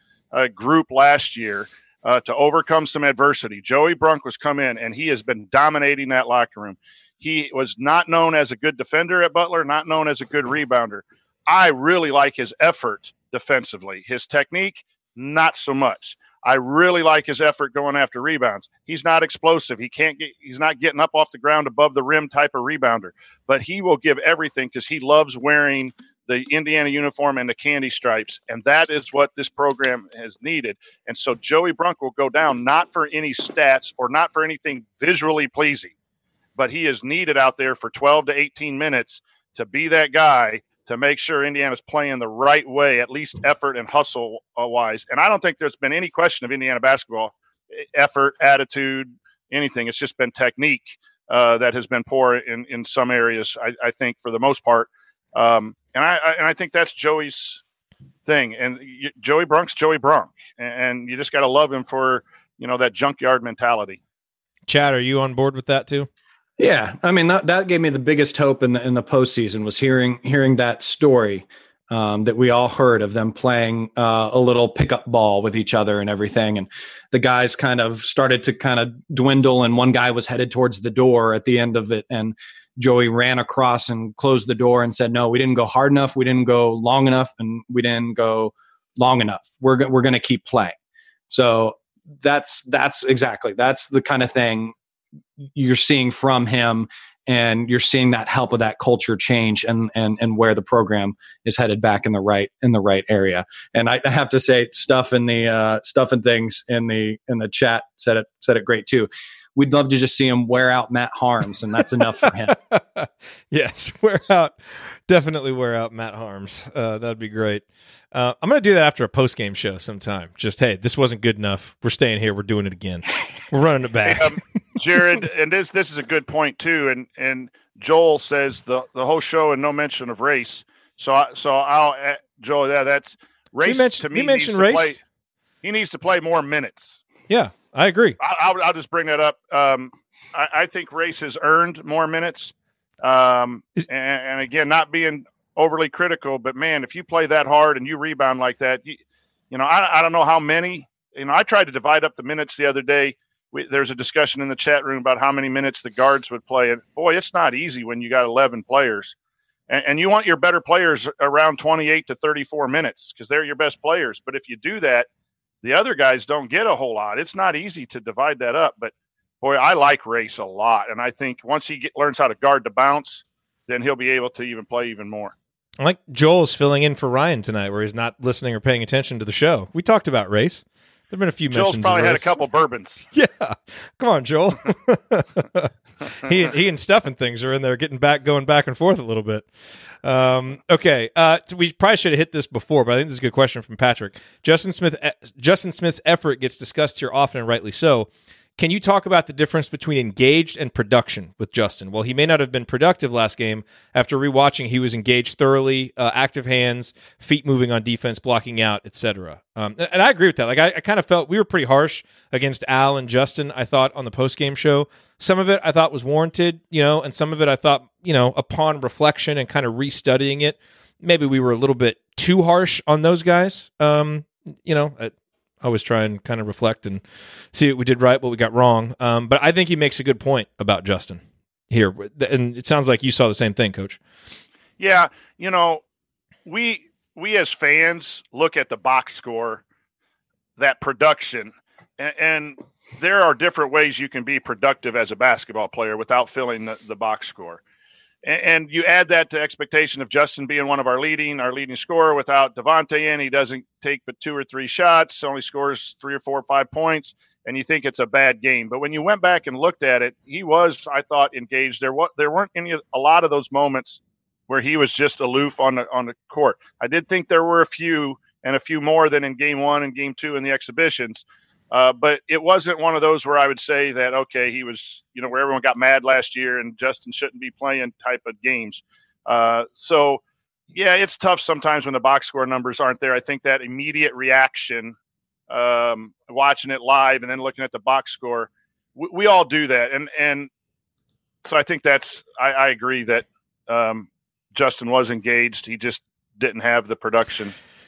uh, group last year uh, to overcome some adversity. Joey Brunk was come in and he has been dominating that locker room. He was not known as a good defender at Butler, not known as a good rebounder. I really like his effort defensively. His technique, not so much. I really like his effort going after rebounds. He's not explosive. He can't get he's not getting up off the ground above the rim type of rebounder, but he will give everything because he loves wearing the Indiana uniform and the candy stripes. And that is what this program has needed. And so Joey Brunk will go down not for any stats or not for anything visually pleasing, but he is needed out there for 12 to 18 minutes to be that guy to make sure Indiana's playing the right way, at least effort and hustle uh, wise. And I don't think there's been any question of Indiana basketball eh, effort, attitude, anything. It's just been technique uh, that has been poor in, in some areas, I, I think, for the most part. Um, and I, I, and I think that's Joey's thing. And you, Joey Brunk's Joey Brunk, and you just got to love him for you know that junkyard mentality. Chad, are you on board with that too? Yeah, I mean that, that gave me the biggest hope in the in the postseason was hearing hearing that story um, that we all heard of them playing uh, a little pickup ball with each other and everything, and the guys kind of started to kind of dwindle, and one guy was headed towards the door at the end of it, and Joey ran across and closed the door and said, "No, we didn't go hard enough, we didn't go long enough, and we didn't go long enough. We're we're going to keep playing." So that's that's exactly that's the kind of thing you're seeing from him and you're seeing that help of that culture change and and and where the program is headed back in the right in the right area and i, I have to say stuff in the uh, stuff and things in the in the chat said it said it great too we'd love to just see him wear out matt harms and that's enough for him yes wear out definitely wear out matt harms uh, that'd be great uh, I'm going to do that after a post game show sometime. Just hey, this wasn't good enough. We're staying here. We're doing it again. We're running it back. um, Jerod, and this this is a good point too. And and Joel says the the whole show and no mention of Race. So I, so I'll uh, Joel. Yeah, that's Race to me. mentioned Race. Play, he needs to play more minutes. Yeah, I agree. I, will I'll just bring that up. Um, I, I, think Race has earned more minutes. Um, and, and again, not being overly critical, but man, if you play that hard and you rebound like that, you, you know, I, I don't know how many. You know, I tried to divide up the minutes the other day. We, there's a discussion in the chat room about how many minutes the guards would play, and boy, it's not easy when you got 11 players, and, and you want your better players around 28 to 34 minutes because they're your best players. But if you do that, the other guys don't get a whole lot. It's not easy to divide that up, but boy, I like Race a lot, and I think once he get, learns how to guard the bounce, then he'll be able to even play even more. I like Joel's filling in for Ryan tonight, where he's not listening or paying attention to the show. We talked about Race. There've been a few Joel's probably had a couple bourbons. Yeah, come on, Joel. he he and Steph and things are in there getting back, going back and forth a little bit. Um, okay, uh, so we probably should have hit this before, but I think this is a good question from Patrick. Justin Smith, Justin Smith's effort gets discussed here often, and rightly so. Can you talk about the difference between engaged and production with Justin? Well, he may not have been productive last game. After rewatching, he was engaged thoroughly, uh, active hands, feet moving on defense, blocking out, etc. Um, and I agree with that. Like I, I kind of felt we were pretty harsh against Al and Justin. I thought on the post game show, some of it I thought was warranted, you know, and some of it I thought, you know, upon reflection and kind of restudying it, maybe we were a little bit too harsh on those guys. Um, you know, always try and kind of reflect and see what we did right, what we got wrong. Um, but I think he makes a good point about Justin here, and it sounds like you saw the same thing, Coach. Yeah, you know, we we as fans look at the box score, that production, and, and there are different ways you can be productive as a basketball player without filling the, the box score and, you add that to expectation of Justin being one of our leading, our leading scorer without Devonte in. He doesn't take but two or three shots, only scores three or four or five points, and you think it's a bad game. But when you went back and looked at it, he was, I thought, engaged. There what there weren't any a lot of those moments where he was just aloof on the on the court. I did think there were a few and a few more than in game one and game two in the exhibitions. Uh, but it wasn't one of those where I would say that okay, he was you know where everyone got mad last year and Justin shouldn't be playing type of games. Uh, so yeah, it's tough sometimes when the box score numbers aren't there. I think that immediate reaction, um, watching it live and then looking at the box score, we, we all do that, and and so I think that's I, I agree that um, Justin was engaged. He just didn't have the production.